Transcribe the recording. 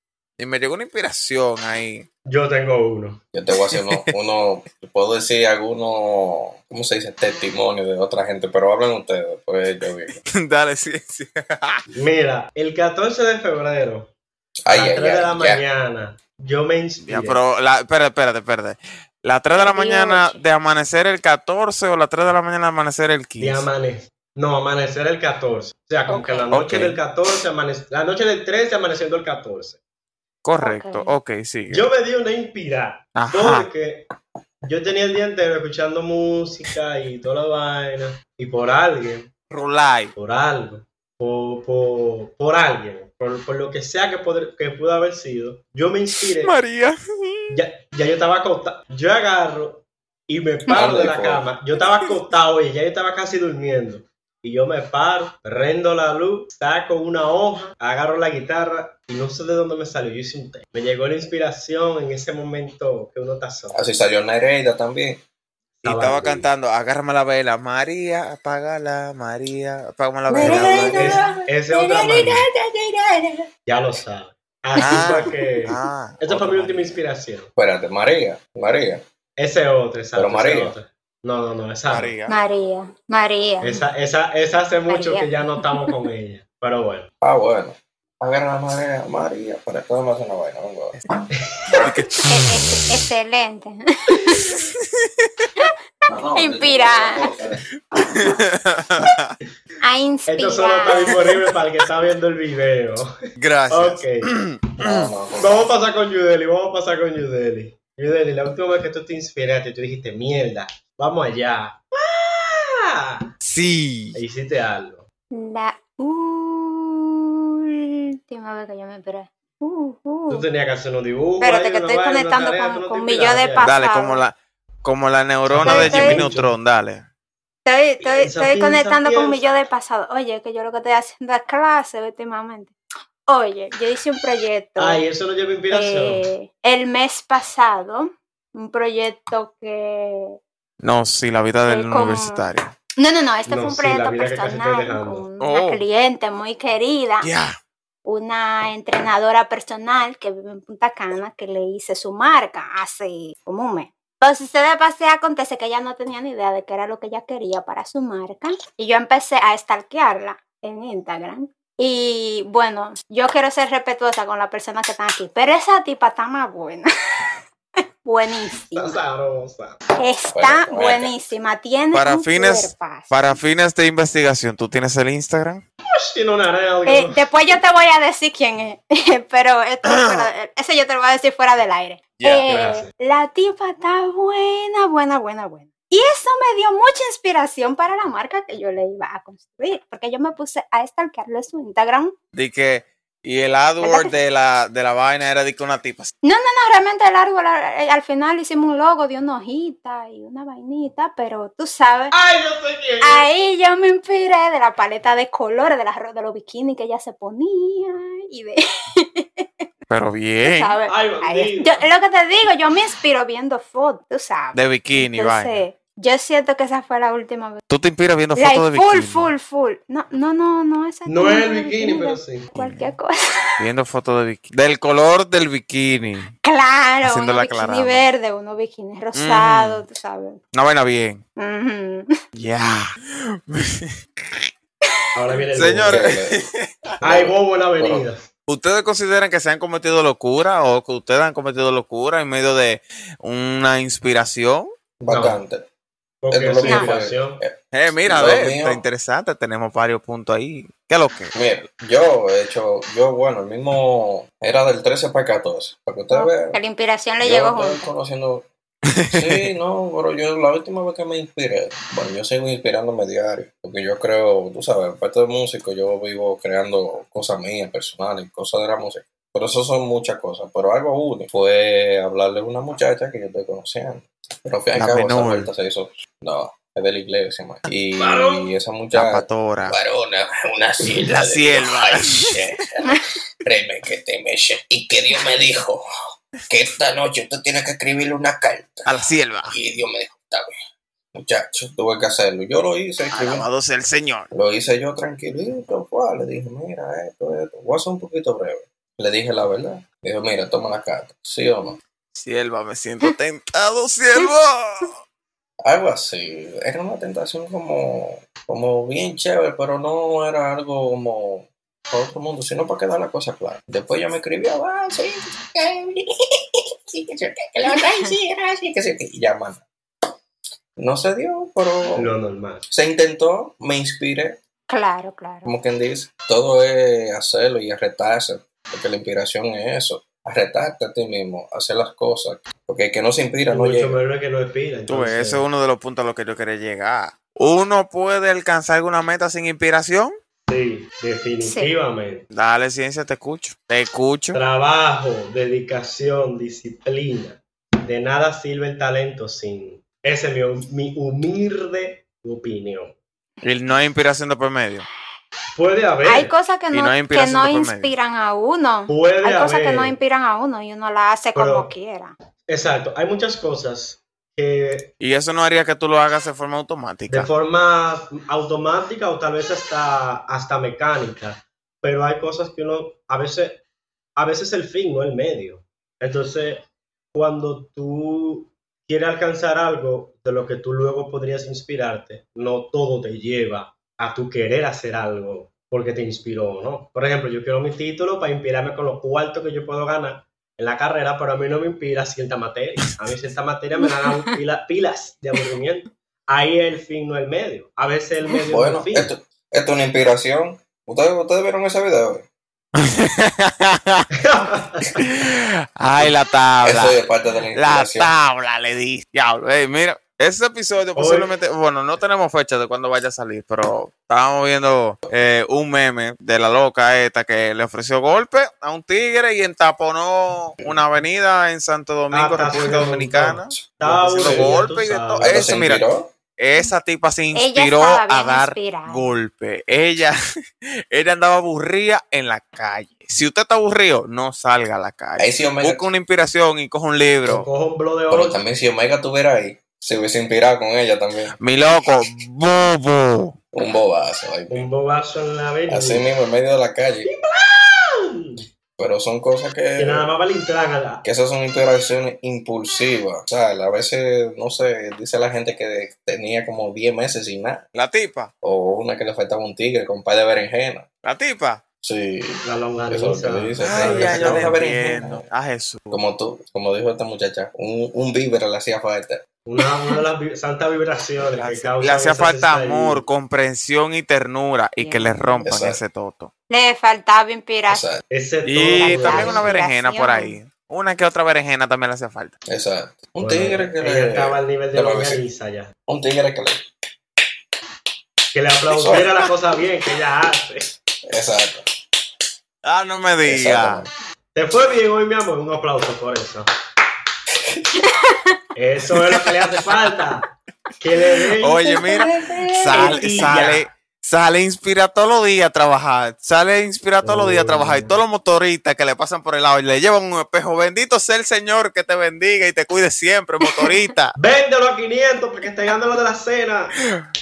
y me llegó una inspiración ahí. Yo tengo uno. Yo te voy a hacer uno, uno- puedo decir algunos, ¿cómo se dice? Testimonio de otra gente, pero hablen ustedes, pues yo digo. Dale, ciencia. Mira, el 14 de febrero, Ay, a las ay, 3 de la ay, ya. mañana, yo me inspiré. Ya, pero, la, espérate, espérate, espérate. ¿La 3 de la mañana de amanecer el 14 o la 3 de la mañana de amanecer el De 15? amanecer. No, amanecer el 14. O sea, como que la noche Ok. del 14, amane- la noche del 13, amaneciendo el 14. Correcto, ok, sigue. Yo me di una inspirada. Ajá. Porque yo tenía el día entero escuchando música y toda la vaina. Y por alguien, Rulay. por algo, por, por, por alguien, por, por lo que sea que, podr- que pudo haber sido, yo me inspiré. María. Ya, ya yo estaba acostado. Yo agarro y me paro de la Dale, cama. Yo estaba acostado y ya yo estaba casi durmiendo. Y yo me paro, prendo la luz, saco una hoja, agarro la guitarra y no sé de dónde me salió. Yo hice un tema. Me llegó la inspiración en ese momento que uno está solo. Así salió Nereida también. Y estaba cantando, agárrame la vela, María, apágala, María, apágame la vela. María. Es, esa es otra manera. Ya lo sabes. Así Ah. fue que. Ah, Esa fue otra mi María. última inspiración. Espérate, María, María. Ese otro, exacto. ese Pero María. otro. No, no, no, esa. no. María. María, María. Eh, Esa, esa, esa hace mucho María. que ya no estamos con ella. Pero bueno. Ah, bueno. Agarra la María, María. Para todo más una vaina, venga. E- e- excelente. Inspira. A Esto solo está inspirar. disponible para el que está viendo el video. Gracias. Ok. No, no, no. Vamos a pasar con Yudeli, vamos a pasar con Yudeli. Yudeli, la última vez que tú te inspiraste, tú dijiste, mierda, vamos allá. ¡Ah! Sí. E hiciste algo. La última vez que yo me esperé. Uh, uh. Tú tenías que hacer unos dibujos. Espérate, ahí, que una estoy vaina, conectando tarea, con- tú no te con mi yo de inspiraste. pa- Dale, pasado. como la, como la neurona de Estoy- Jimmy estoy- Neutron, dale. Estoy, estoy, Piensa, estoy piensa, conectando con mi piensa. yo del pasado. Oye, que yo lo que estoy haciendo es clase últimamente. Oye, yo hice un proyecto Ay, eso no lleva inspiración. eh, el mes pasado, un proyecto que... No, sí, la vida del Eh, como- universitario. No, no, no, este No, fue un sí, la proyecto vida que casi estoy personal dejando. con Oh. una cliente muy querida, Ya. una entrenadora personal que vive en Punta Cana, que le hice su marca hace como un mes. Entonces, se de pase acontece que ella no tenía ni idea de qué era lo que ella quería para su marca. Y yo empecé a stalkearla en Instagram. Y bueno, yo quiero ser respetuosa con las personas que están aquí, pero esa tipa está más buena. Está buenísima. sabrosa. Está Bueno, bueno. buenísima. Tiene Para un fines- cuerpazo. Para fines de investigación, ¿tú tienes el Instagram? Ush, Tiene una nalga. Eh, después yo te voy a decir quién es, pero esto es fuera- ese yo te lo voy a decir fuera del aire. Ya, Eh, gracias. la tipa está buena, buena, buena, buena. Y eso me dio mucha inspiración para la marca que yo le iba a construir, porque yo me puse a stalkearlo en su Instagram. De que, y el AdWord de la, de la vaina era de que una tipa. No, realmente el árbol eh, al final hicimos un logo de una hojita y una vainita, pero tú sabes, Ay, yo sé quién. es. Ahí yo me inspiré de la paleta de colores, de, las ro- de los bikinis que ella se ponía y de, Pero bien. ¿sabes? Ay, Ahí es. bandido. Yo- lo que te digo, yo me inspiro viendo fotos, tú sabes. De bikini, vaina. Entonces, yo siento que esa fue la última vez. Tú te inspiras viendo Like, fotos de full, bikini. full, full. No, no, no, no, esa No es el de bikini, pero de sí. Cualquier cosa. Viendo fotos de bikini. Del color del bikini. Claro, Haciendo uno la bikini aclarada. verde, uno bikini rosado, tú sabes. Una vaina bien. Ujú. Ya. Ahora viene el Señores. bobo. Ay, bobo en la avenida. ¿Ustedes consideran que se han cometido locura o que ustedes han cometido locura en medio de una inspiración? Bastante. Porque Esto es es lo mío. inspiración. Eh, Eh, mira, a Lo ver, mío. está interesante. Tenemos varios puntos ahí. ¿Qué es lo que? Mira, yo he hecho, yo bueno, el mismo era del 13 para el 14. Para que ustedes vean. Que la inspiración le Yo llegó estoy junto. conociendo. Sí, no, pero yo la última vez que me inspiré, bueno, yo sigo inspirándome diario, porque yo creo, tú sabes, aparte de músico, yo vivo creando cosas mías, personales, cosas de la música. Pero eso son muchas cosas. Pero algo único fue hablarle a una muchacha que yo estoy conociendo. Pero fui a La cabo, esa menor. vuelta se hizo, no, es de la iglesia, man. Y, Varón. esa La muchacha, patora. varona, una Ah. sierva. La de sierva. Dios. Ay, sí. Créeme que te me Y que Dios me dijo que esta noche tú tienes que escribirle una carta. A la sierva. Y Dios me dijo, está bien. Muchacho, tuve que hacerlo. Yo lo Ah, hice, escribí. Alabado sea el Señor. Lo hice yo tranquilito, fue, Le dije, mira, esto, esto. Voy a ser un poquito breve. Le dije la verdad. Dijo, mira, toma la carta. ¿Sí o no? Sierva, me siento tentado, sierva. Algo así. Era una tentación como, como bien chévere, pero no era algo como para otro mundo, sino para quedar la cosa clara. Después ya me escribía, ah, sí, que- sí, que sí, que la verdad, sí, gracias, que sí, que-". Y ya, mano. No se dio, pero Lo normal. se intentó, me inspiré, Claro, claro. como quien dice. Todo es hacerlo y es retarse, porque la inspiración es eso. retarte a ti mismo, hacer las cosas. Porque el que no se inspira no Mucho llega. menos que no expira. Tú ves, entonces- ese es uno de los puntos a los que yo quería llegar. ¿Uno puede alcanzar alguna meta sin inspiración? Sí, definitivamente. Dale, ciencia, te escucho. Te escucho. Trabajo, dedicación, disciplina. De nada sirve el talento sin. Esa es mi, hum- mi humilde opinión. Y no hay inspiración de por medio. Puede haber. Hay cosas que Y no, no hay que inspiración no de por medio. inspiran a uno. puede Hay haber. cosas que no inspiran a uno y uno la hace Pero- como quiera. Exacto. Hay muchas cosas que Y eso no haría que tú lo hagas de forma de automática. forma automática o tal vez hasta, hasta mecánica. Pero hay cosas que uno, a veces, a veces el fin, no el medio. Entonces, cuando tú quieres alcanzar algo de lo que tú luego podrías inspirarte, no todo te lleva a tu querer hacer algo porque te inspiró, ¿no? Por ejemplo, yo quiero mi título para inspirarme con los cuartos que yo puedo ganar en la carrera, pero a mí no me inspira cierta materia. A mí cierta materia me dan pila- pilas de aburrimiento. Ahí el fin, no el medio. A veces el medio no Bueno, es el fin. esto, esto es una inspiración. ¿Ustedes, ustedes vieron ese video? Ay, Ah, la tabla. Eso es parte de la La inspiración. tabla le di. Diablo. Ey, mira, ese episodio Hoy- posiblemente, bueno, no tenemos fecha de cuándo vaya a salir, pero estábamos viendo eh, un meme de la loca esta que le ofreció golpe a un tigre y entaponó una avenida en Santo Domingo, Ah, República sí, Dominicana. Estaba Haciendo aburrido, golpe tú y de sabes. todo. Esto Eso, se mira. inspiró. Esa tipa se Ella inspiró estaba a bien dar inspirada. golpe. Ella, ella andaba aburrida en la calle. Si usted está aburrido, no salga a la Ahí calle. sí Omega, Busca una inspiración y coja un libro. Cojo un blow de pero oro. también si Omega estuviera ahí, se hubiese inspirado con ella también. Mi loco, bobo. Un bobazo. ahí. Un bobazo en la avenida. Así mismo, en medio de la calle. Pero son cosas Que nada que, más vale entrar a la- que esas son inspiraciones impulsivas. O sea, a veces, no sé, dice la gente que tenía como 10 meses sin nada. La tipa, O una que le faltaba un tigre con un par de berenjena. la tipa. Sí, la eso es lo que longaniza. dice. Ay, sí, ya, que yo faltaba te una berenjena. entiendo. A Jesús. Como tú, como dijo esta muchacha, un, un víver le hacía falta. Una, una de las vi- santas vibraciones Le que hace- causan le hacía esa falta sensación. amor, comprensión y ternura y que le rompan Exacto. ese toto. Le faltaba Exacto, inspiración. Ese Y todo, también la una berenjena por ahí. inspiración. Una que otra berenjena también le hacía falta. exacto. Un Bueno, tigre que ella le. estaba al nivel de de la longaniza ya. Un tigre que le. Que le aplaudiera la cosa bien que ella hace. Exacto. Ah, no me digas. exactamente. Te fue bien hoy, mi amor. Un aplauso por eso. Eso es lo que le hace falta. Que le den Oye, mira, sale, Envidia. sale, sale inspira todos los días a trabajar. Sale inspira todos los días a trabajar. Y todos los motoristas que le pasan por el lado y le llevan un espejo. Bendito sea el Señor que te bendiga y te cuide siempre, motorista. Véndelo a 500 porque está llegando lo de la cena.